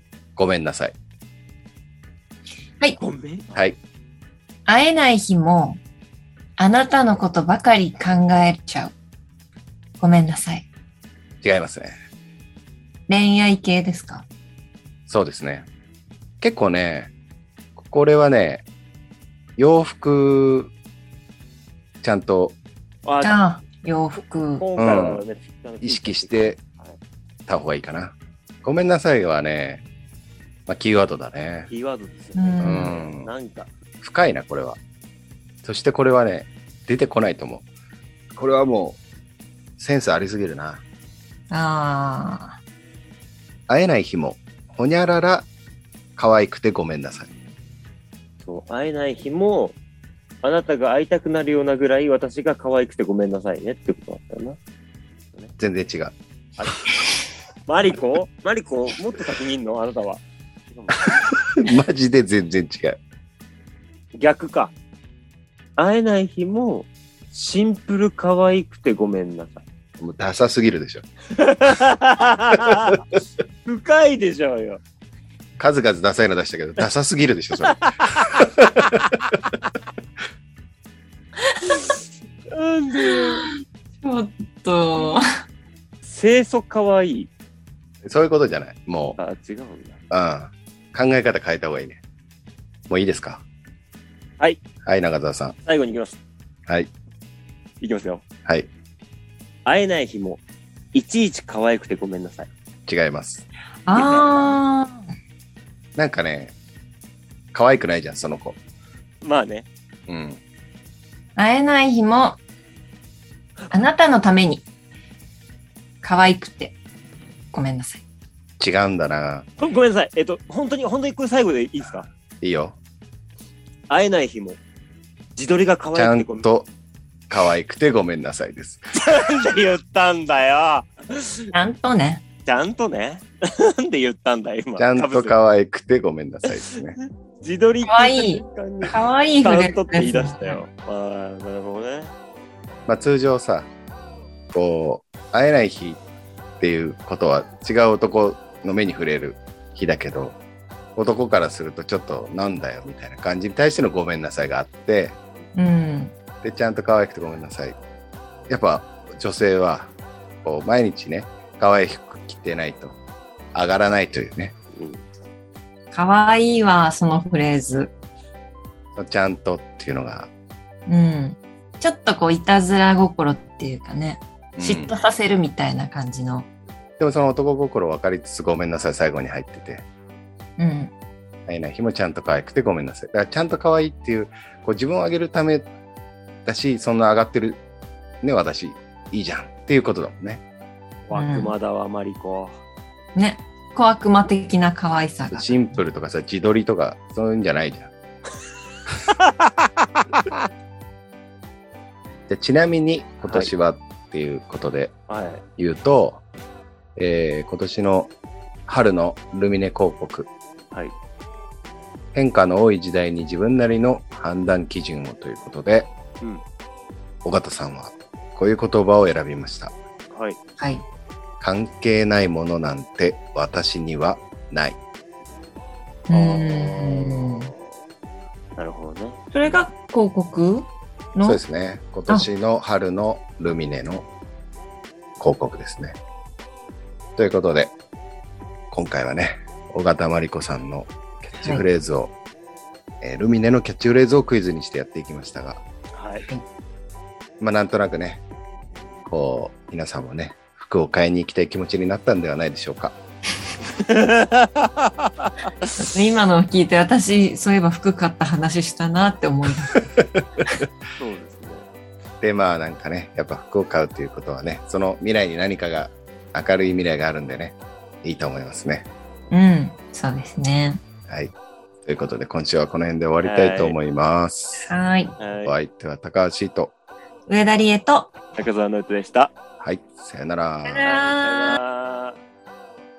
ごめんなさい。ごめん。はい。会えない日も、あなたのことばかり考えちゃう。ごめんなさい。違いますね。恋愛系ですかそうですね。結構ね、これはね、洋服、ちゃんとあ、ああ、洋服。今回はね、意識してた方がいいかな。ごめんなさいはね、まあ、キーワードだね。キーワードですようね。ん。うんなんか、深いな、これは。そしてこれはね、出てこないと思う。これはもう、センスありすぎるな。ああ、会えない日も、ほにゃらら、可愛くてごめんなさい。そう会えない日も、あなたが会いたくなるようなぐらい私が可愛くてごめんなさいねってことだったよな。全然違う。 マリ コマリコもっと先にいんのあなた は。マジで全然違う。逆か。会えない日も、シンプル可愛くてごめんなさもうダサすぎるでしょ。 い。深いでしょうよ。数々ダサいの出したけど、ダサすぎるでしょ、それ。 なんでよちょっと、清楚可愛い。そういうことじゃない。もう、あ、違うんだ。うん。考え方変えた方がいいね。もういいですかはい。はい、中澤さん。最後に行きます。はい。いきますよ。はい。会えない日も、いちいち可愛くてごめんなさい。違います。ああ、なんかね、可愛くないじゃん、その子。まあね。うん。会えない日も、あなたのために、可愛くて、ごめんなさい。違うんだな。ごごめんなさい。えっと、本当に、本当にこれ最後でいいですかいいよ。会えない日も、自撮りが可ちゃ愛くんてごめんなさい。と、可愛くてごめんなさいです。なんで言ったんだよ。ちゃんとね。ちゃんとね。 なんで言ったんだよ、今。ちゃんとか可愛くてごめんなさいです ね。自撮りかわいい瞬間に可愛いちフレーズでゃすんとって言い出したよ。ああ、なるほどね。まあ通常さ、こう、会えない日っていうことは違う男の目に触れる日だけど、男からするとちょっとなんだよみたいな感じに対してのごめんなさいがあって、うん。で、ちゃんと可愛くてごめんなさい。やっぱ女性は、こう、毎日ね、可愛い服着てないと上がらないというね、可愛いわ、そのフレーズ。ちゃんとっていうのが、うん。ちょっとこう、いたずら心っていうかね、うん嫉妬させるみたいな感じの。でもその男心を分かりつつごめんなさい最後に入ってて、うん。会えない日もちゃんと可愛くてごめんなさい。だからちゃんと可愛いっていう、こう自分を上げるためだし、そんな上がってる、ね、私、いいじゃんっていうことだもんね。悪魔だわ、マリコ。ね。小悪魔的な可愛さが。シンプルとかさ、自撮りとか、そういうんじゃない じゃん。でちなみに、今年はっていうことではい。言うと、えー今年の春のルミネ広告、はい。変化の多い時代に自分なりの判断基準をということで、うん尾形さんはこういう言葉を選びましたはい。はい。関係ないものなんて私にはないうん。なるほどね。それが広告そうのですね今年の春のルミネの広告ですねということで今回はね尾形真理子さんのキャッチフレーズを、えールミネのキャッチフレーズをクイズにしてやっていきましたがはい。まあなんとなくね、こう、皆さんもね、服を買いに行きたい気持ちになったんではないでしょうか。今のを聞いて私そういえば服買った話したなって思いますそうですね。でまあなんかねやっぱ服を買うということはねその未来に何かが明るい未来があるんでねいいと思いますねうんそうですねはいということで今週はこの辺で終わりたいと思います、はーいおはい。相手は高橋と上田理恵と中澤のうつでした。はいさよさよならさよなら。